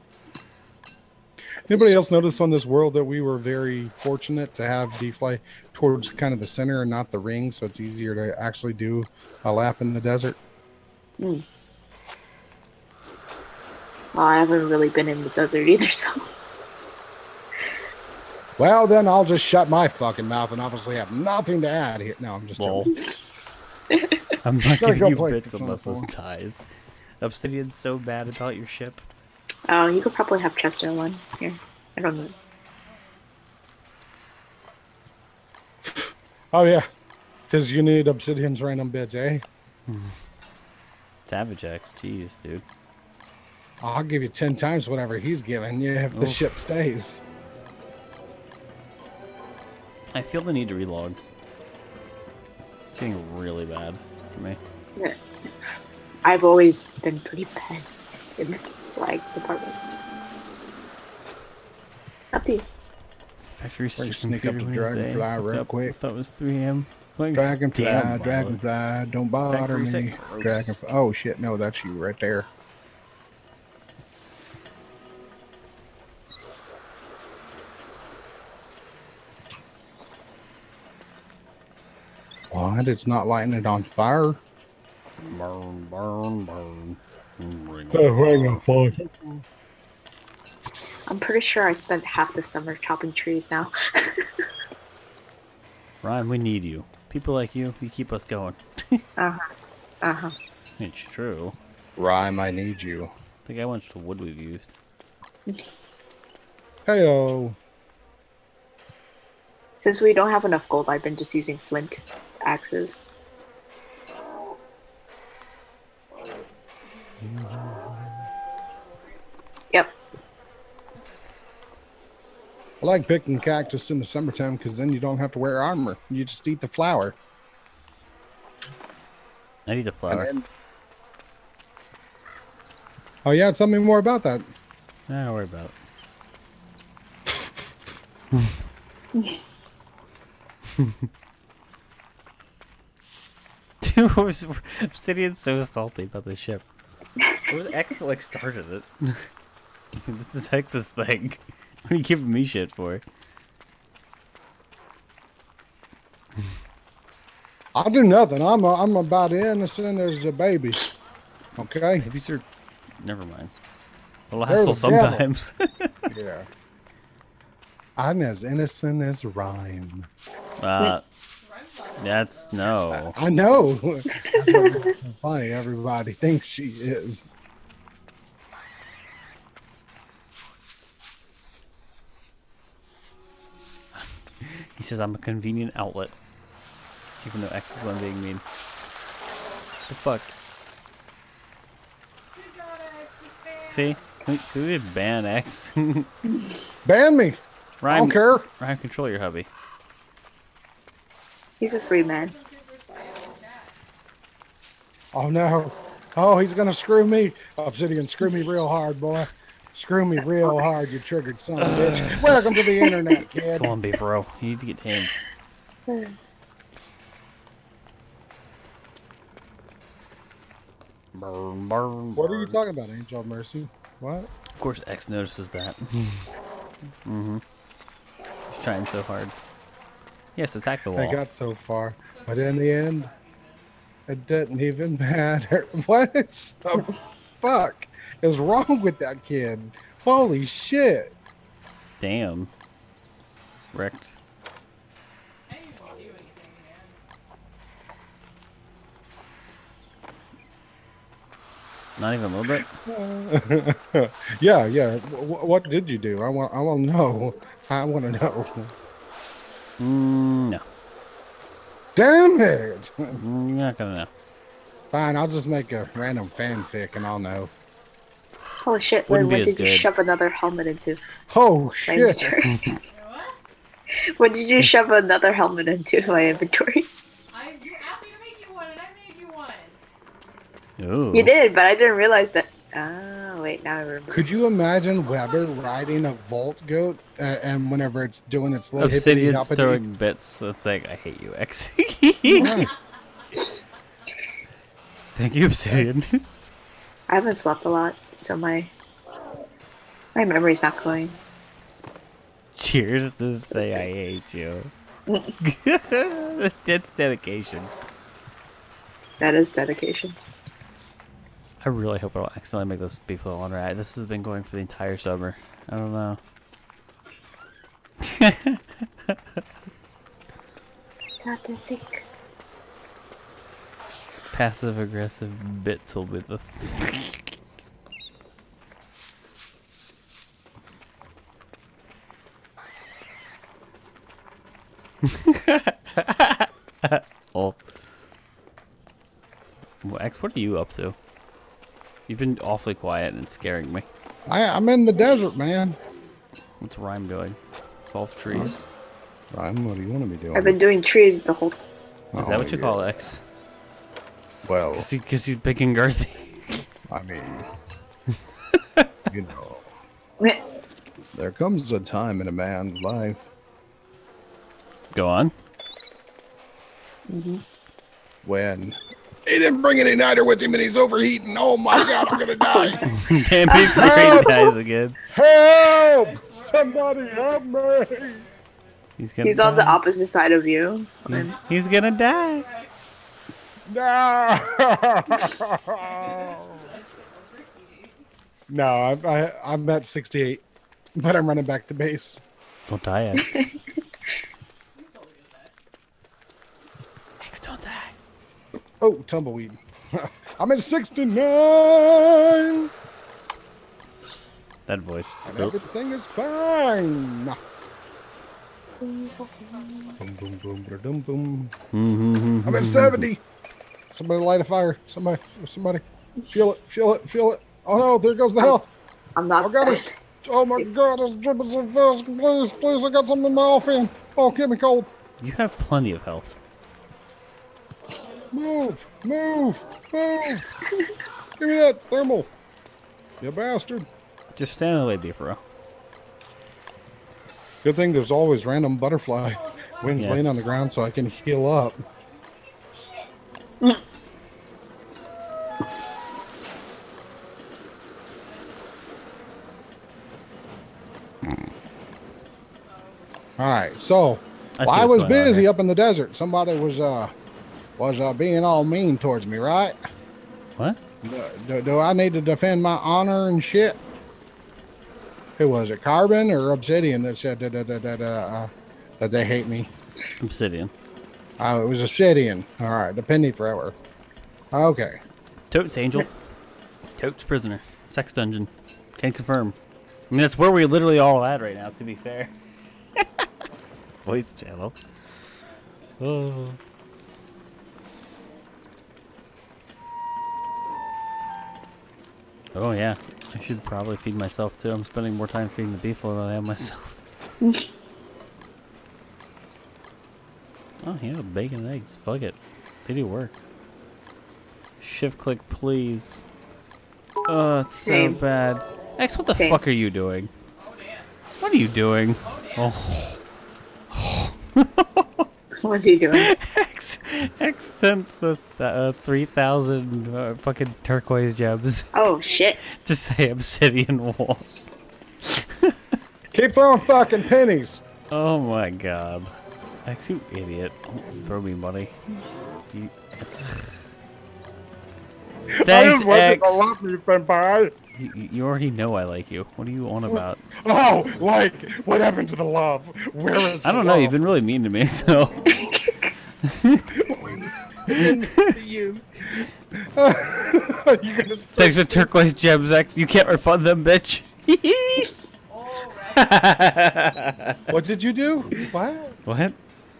Anybody else notice on this world that we were very fortunate to have D-Fly towards kind of the center and not the ring, so it's easier to actually do a lap in the desert? Hmm. Well, I haven't really been in the desert either, so. Well, then I'll just shut my fucking mouth and obviously have nothing to add here. No, I'm just Lol. joking. I'm not Gotta giving go you bits Persona unless this 4. dies. Obsidian's so bad about your ship. Oh, you could probably have Chester one. Here. I don't know. Oh yeah, because you need Obsidian's random bits, eh? Savage X, jeez, dude. I'll give you ten times whatever he's giving you if the Oof. ship stays. I feel the need to relog. It's getting really bad for me. Yeah. I've always been pretty bad in the flag department. Up to you. Factory We're gonna system sneak up to. Dragonfly real up, quick. Thought it was 3 a.m. Like, Dragonfly, dragonfly, don't bother Factory me. set. Dragonfly. Oh shit, no, that's you right there. What? It's not lighting it on fire? Burn, burn, burn. Ring. I'm pretty sure I spent half the summer chopping trees now. Ryan, we need you. People like you, you keep us going. Uh huh. Uh huh. It's true. Rhyme, I need you. Think how much wood we've used. Heyo. Since we don't have enough gold, I've been just using flint axes. Yep. I like picking cactus in the summertime because then you don't have to wear armor. You just eat the flower. I need the flower. then- Oh yeah, tell me more about that. Nah, don't worry about it. Dude, was- Obsidian's so salty about this ship. It was X that like started it. this is X's thing. What are you giving me shit for? I'll do nothing. I'm a, I'm about innocent as a baby. Okay. Babies are. Never mind. They'll They're the hassle sometimes. Yeah. I'm as innocent as rhyme. uh, Run flag. That's no. I know. That's what makes it funny. Everybody thinks she is. He says I'm a convenient outlet. Even though X is one being mean. The fuck? Good God, X, this See? Who, who ban X? Ban me. I Ryan, don't care. Ryan, control your hubby. He's a free man. Don't give her style. Oh no. Oh, he's gonna screw me. Obsidian, screw me real hard, boy. Screw me real hard, you triggered son of a bitch. Welcome to the internet, kid. Come on, Beefro. You need to get tamed. Burn, burn, What are you talking about, Angel of Mercy? What? Of course, X notices that. mm-hmm. He's trying so hard. Yes, attack the wall. I got so far, but in the end, it didn't even matter. What the fuck is wrong with that kid? Holy shit! Damn. Wrecked. Didn't do anything, man. Not even a little bit. yeah, yeah. W- what did you do? I want. I want to know. I want to know. Mm, no. Damn it! Mm, You're not gonna know. Fine, I'll just make a random fanfic and I'll know. Holy shit, Wouldn't Linh, be what as did you shove another helmet into Oh shit! inventory? You know what? when did you shove another helmet into my inventory? I you asked me to make you one, and I made you one. Ooh. You did, but I didn't realize that. Oh, wait, now I remember. Could you imagine Weber riding a Volt Goat uh, and whenever it's doing its little Obsidian's hippity throwing bits. It's like, I hate you, X. Right. Thank you, Obsidian. I haven't slept a lot, so my my memory's not going. Cheers to say I hate you. That's dedication. That is dedication. I really hope I don't accidentally make this beef little right. This has been going for the entire summer. I don't know. Statistic. Passive aggressive bits will be the. oh. Well, X, what are you up to? You've been awfully quiet and it's scaring me. I, I'm in the desert, man. What's Rhyme doing? 12 trees? Rhyme, what do you want to be doing? I've been doing trees the whole. Is Oh, that what you call X? Well, Because he, 'cause he's picking Garthy. I mean, you know, there comes a time in a man's life Go on. Mm-hmm. when he didn't bring any niter with him and he's overheating. Oh my god, I'm gonna die! Damn beef afraid dies again. Help! Somebody help me! He's gonna He's on the opposite side of you. He's, he's gonna die. No! no, I, I, I'm at 68, but I'm running back to base. Don't die, X. You told me that. X, don't die. Oh, tumbleweed. I'm at 69! That voice. And Nope. everything is fine. Boom, boom, boom, ba-dum, boom. Mhm. I'm at 70. Somebody light a fire. Somebody, somebody. Feel it, feel it, feel it. Oh no, there goes the health. I'm not. I got it. Oh my god, it's dripping so fast. Please, please, I got something in my offhand. Oh, get me cold. You have plenty of health. Move, move, move. Give me that thermal. You bastard. Just stand in the way, Beefro. Good thing there's always random butterfly wings laying on the ground so I can heal up. All right, so I while I was busy up in the desert, somebody was uh was uh being all mean towards me, right? What? Do, do, do I need to defend my honor and shit? Who was it, Carbon or Obsidian that said that, that, that, that, uh, that they hate me? Obsidian. Oh, it was Obsidian. All right, the penny thrower. Okay. Totes Angel. Totes Prisoner. Sex Dungeon. Can't confirm. I mean, that's where we're literally all at right now, to be fair. Voice channel. Oh. Oh, yeah. I should probably feed myself too. I'm spending more time feeding the beef than I am myself. oh, yeah, bacon and eggs. Fuck it. They do work. Shift click, please. Oh, it's so bad. X, what the Same. fuck are you doing? What are you doing? Oh, What's he doing? X, X sent uh, uh, 3,000 uh, fucking turquoise gems Oh shit. to say obsidian wall. Keep throwing fucking pennies. Oh my god. X, you idiot. Don't throw me money. You... I Thanks, just wanted to love you, senpai. You, you- you already know I like you. What are you on about? Oh, like, what happened to the love? Where is I don't know. You've been really mean to me, so. been you. Are you gonna stay? Thanks for turquoise gems, X. You can't refund them, bitch. What did you do? What? what?